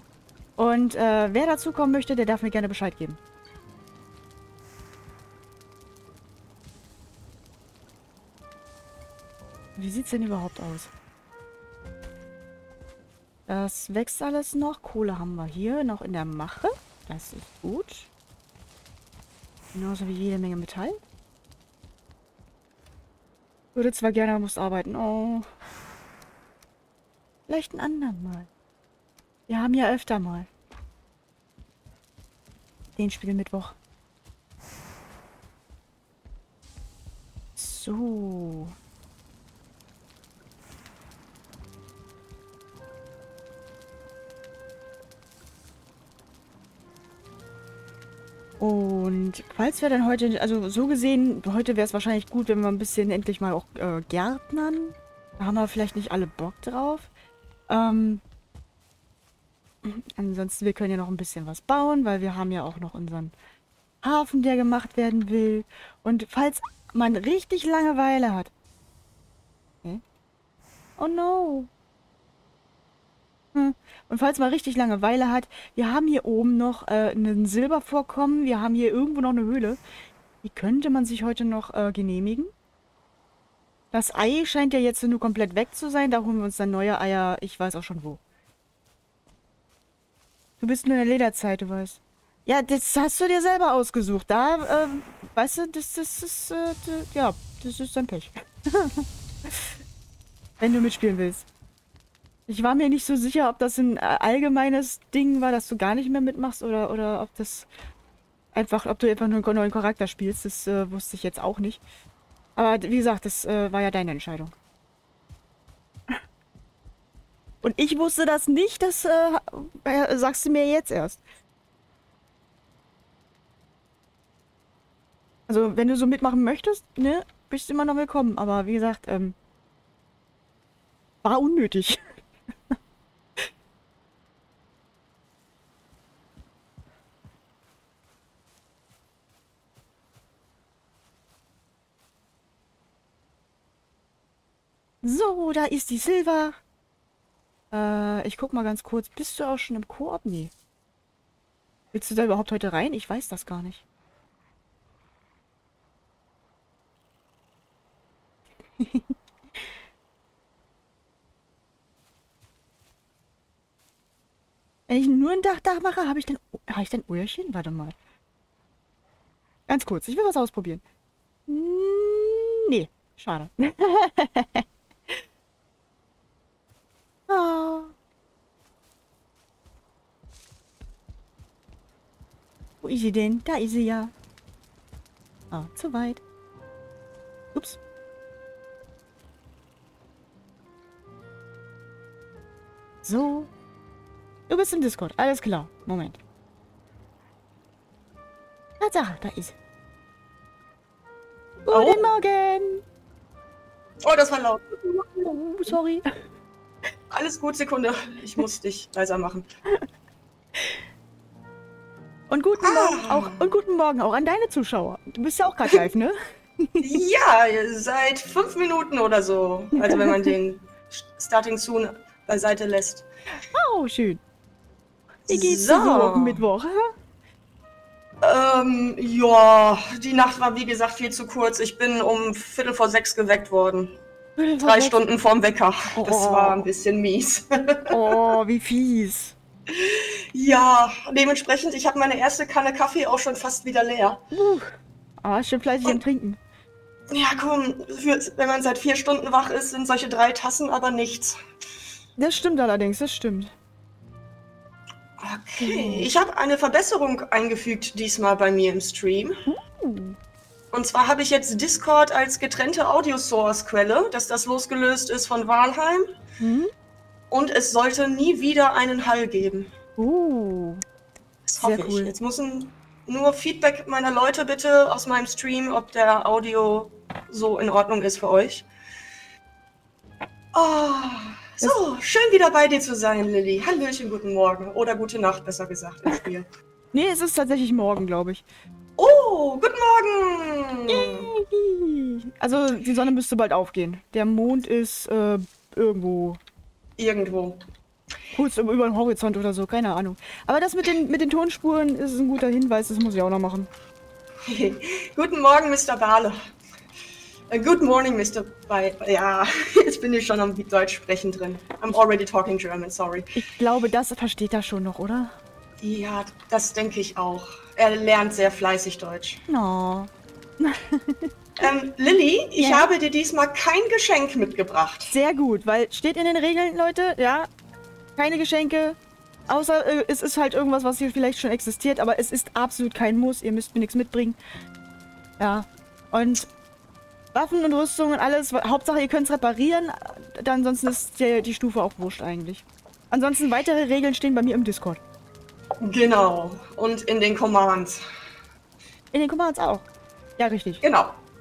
Und äh, wer dazu kommen möchte, der darf mir gerne Bescheid geben. Wie sieht's denn überhaupt aus? Das wächst alles noch. Kohle haben wir hier noch in der Mache. Das ist gut. Genauso wie jede Menge Metall. Würde zwar gerne, muss arbeiten. Oh. Vielleicht ein andermal. Wir haben ja öfter mal. Den Spielmittwoch. So. Und falls wir dann heute, also so gesehen, heute wäre es wahrscheinlich gut, wenn wir ein bisschen endlich mal auch äh, gärtnern. Da haben wir vielleicht nicht alle Bock drauf. Ähm, ansonsten, wir können ja noch ein bisschen was bauen, weil wir haben ja auch noch unseren Hafen, der gemacht werden will. Und falls man richtig Langeweile hat. Okay. Oh no. Hm. Und falls man richtig Langeweile hat, wir haben hier oben noch äh, ein Silbervorkommen. Wir haben hier irgendwo noch eine Höhle. Die könnte man sich heute noch äh, genehmigen. Das Ei scheint ja jetzt nur komplett weg zu sein. Da holen wir uns dann neue Eier. Ich weiß auch schon wo. Du bist nur in der Lederzeit, du weißt. Ja, das hast du dir selber ausgesucht. Da, äh, weißt du, das, das ist, äh, ja, das ist dein Pech. Wenn du mitspielen willst. Ich war mir nicht so sicher, ob das ein äh, allgemeines Ding war, dass du gar nicht mehr mitmachst oder, oder ob das einfach, ob du einfach nur einen neuen Charakter spielst. Das äh, wusste ich jetzt auch nicht. Aber wie gesagt, das äh, war ja deine Entscheidung. Und ich wusste das nicht, das äh, äh, sagst du mir jetzt erst. Also, wenn du so mitmachen möchtest, ne, bist du immer noch willkommen. Aber wie gesagt, ähm, war unnötig. So, da ist die Silva. Äh, ich guck mal ganz kurz. Bist du auch schon im Koop? Nee. Willst du da überhaupt heute rein? Ich weiß das gar nicht. Wenn ich nur ein Dach, Dach mache, habe ich dann... Habe ich dann Öhrchen? Warte mal. Ganz kurz, ich will was ausprobieren. Nee, schade. Ah. Wo ist sie denn? Da ist sie ja. Ah, zu weit. Ups. So. Du bist im Discord. Alles klar. Moment. Tatsache, da ist sie. Guten oh. Morgen. Oh, das war laut. Oh, sorry. Alles gut, Sekunde. Ich muss dich leiser machen. Und guten ah. Morgen auch und guten Morgen auch an deine Zuschauer. Du bist ja auch gerade live, ne? ja, seit fünf Minuten oder so. Also wenn man den Starting Soon beiseite lässt. Oh, schön. Wie geht's so. dir so Mittwoch? Ähm, ja, die Nacht war wie gesagt viel zu kurz. Ich bin um Viertel vor sechs geweckt worden. Drei Stunden vorm Wecker. Oh. Das war ein bisschen mies. oh, wie fies. Ja, dementsprechend, ich habe meine erste Kanne Kaffee auch schon fast wieder leer. Uh, aber schon fleißig im Trinken. Ja, komm, für, wenn man seit vier Stunden wach ist, sind solche drei Tassen aber nichts. Das stimmt allerdings, das stimmt. Okay, ich habe eine Verbesserung eingefügt diesmal bei mir im Stream. Uh. Und zwar habe ich jetzt Discord als getrennte Audio-Source-Quelle, dass das losgelöst ist von Walheim. Mhm. Und es sollte nie wieder einen Hall geben. Uh. Das hoffe Sehr cool. ich. Jetzt muss nur Feedback meiner Leute bitte aus meinem Stream, ob der Audio so in Ordnung ist für euch. Oh, so, das schön wieder bei dir zu sein, Lilly. Hallöchen, guten Morgen. Oder gute Nacht, besser gesagt, im Spiel. nee, es ist tatsächlich morgen, glaube ich. Oh, guten Morgen! Yay. Also die Sonne müsste bald aufgehen. Der Mond ist äh, irgendwo. Irgendwo. kurz über den Horizont oder so, keine Ahnung. Aber das mit den, mit den Tonspuren ist ein guter Hinweis, das muss ich auch noch machen. Guten Morgen, Mr. Bale. Uh, good morning, Mr. By ja, jetzt bin ich schon am Deutsch sprechen drin. I'm already talking German, sorry. Ich glaube, das versteht er schon noch, oder? Ja, das denke ich auch. Er lernt sehr fleißig Deutsch. No. ähm, Lilly, ich ja. habe dir diesmal kein Geschenk mitgebracht. Sehr gut, weil steht in den Regeln, Leute, ja, keine Geschenke. Außer äh, es ist halt irgendwas, was hier vielleicht schon existiert, aber es ist absolut kein Muss. Ihr müsst mir nichts mitbringen. Ja. Und Waffen und Rüstung und alles. Hauptsache, ihr könnt es reparieren. Dann ansonsten ist die, die Stufe auch wurscht eigentlich. Ansonsten weitere Regeln stehen bei mir im Discord. Genau. Und in den Commands. In den Commands auch. Ja, richtig. Genau.